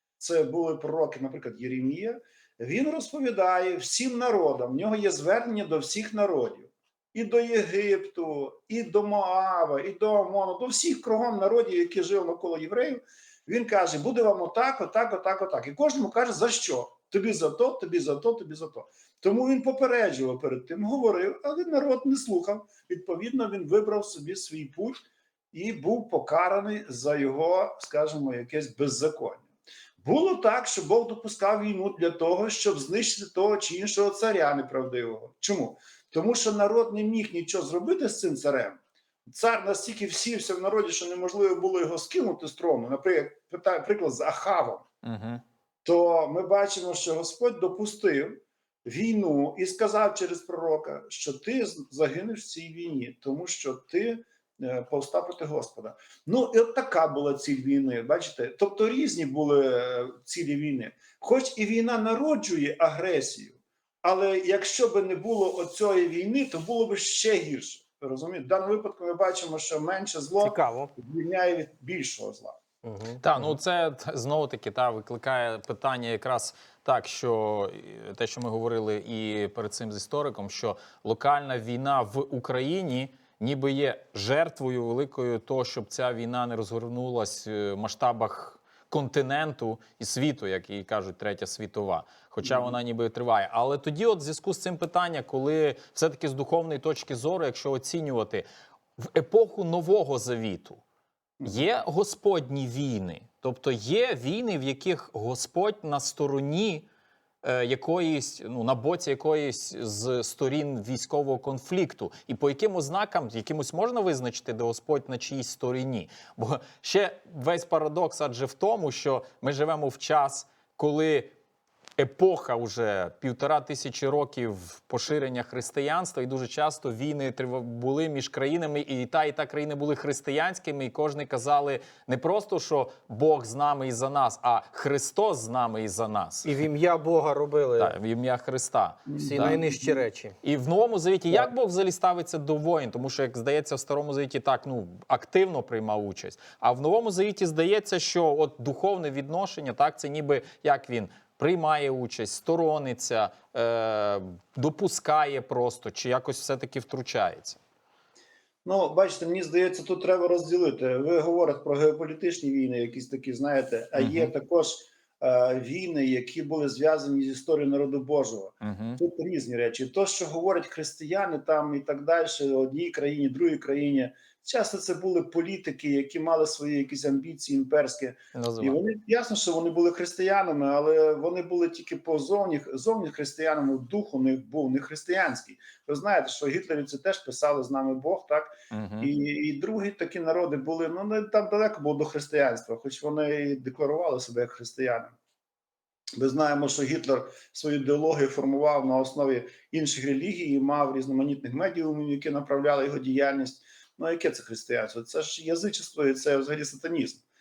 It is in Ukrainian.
це були пророки, наприклад, Єремія. Він розповідає всім народам. В нього є звернення до всіх народів: і до Єгипту, і до Моава, і до Амону, до всіх кругом народів, які жили навколо євреїв. Він каже: буде вам отак, отак, отак, отак. І кожному каже, за що? Тобі за то, тобі за то, тобі за то. Тому він попереджував перед тим, говорив, але народ не слухав. Відповідно, він вибрав собі свій путь і був покараний за його, скажімо, якесь беззаконня. Було так, що Бог допускав війну для того, щоб знищити того чи іншого царя неправдивого. Чому? Тому що народ не міг нічого зробити з цим царем. Цар настільки всівся в народі, що неможливо було його скинути з трону. Наприклад, приклад з Ахавом. Угу. То ми бачимо, що Господь допустив війну і сказав через пророка, що ти загинеш в цій війні, тому що ти е, повстав проти Господа. Ну, і от така була ціль війни. Бачите, тобто різні були е, цілі війни. Хоч і війна народжує агресію, але якщо би не було оцієї війни, то було б ще гірше. Розумієте? В даному випадку ми бачимо, що менше зло Цікаво. звільняє від більшого зла. Угу. Так, ну це знову таки та викликає питання, якраз так, що те, що ми говорили і перед цим з істориком, що локальна війна в Україні ніби є жертвою великою того, щоб ця війна не розгорнулась е, в масштабах континенту і світу, як і кажуть, третя світова. Хоча вона ніби триває. Але тоді, от в зв'язку з цим питання, коли все-таки з духовної точки зору, якщо оцінювати в епоху нового завіту. Є господні війни, тобто є війни, в яких Господь на стороні якоїсь, ну на боці якоїсь з сторін військового конфлікту, і по яким ознакам якимось можна визначити, де Господь на чиїсь стороні. Бо ще весь парадокс, адже в тому, що ми живемо в час, коли епоха вже півтора тисячі років поширення християнства, і дуже часто війни були між країнами, і та і та країни були християнськими, і кожні казали не просто, що Бог з нами і за нас, а Христос з нами і за нас. І в ім'я Бога робили Так, в ім'я Христа. всі Так. найнижчі речі. І в новому завіті як Бог взагалі ставиться до воїн? Тому що, як здається, в старому завіті так ну активно приймав участь. А в новому завіті здається, що от духовне відношення, так це ніби як він приймає участь, сторониться, е, допускає просто, чи якось все-таки втручається. Ну, бачите, мені здається, тут треба розділити. Ви говорите про геополітичні війни, якісь такі, знаєте, а є Мгм. також е, війни, які були зв'язані з історією народу Божого. Угу. Тут різні речі. То, що говорять християни там і так далі, одній країні, другій країні, Часто це були політики, які мали свої якісь амбіції імперські, і вони ясно, що вони були християнами, але вони були тільки по зовні, зовні християнами. Дух у них був не християнський. Ви знаєте, що гітлерівці теж писали з нами Бог, так Мгм. і, і другі такі народи були. Ну не там далеко було до християнства, хоч вони і декларували себе як християни. Ми знаємо, що Гітлер свою ідеологію формував на основі інших релігій, і мав різноманітних медіумів, які направляли його діяльність. Ну, яке це християнство? Це ж язичество і це взагалі сатанізм.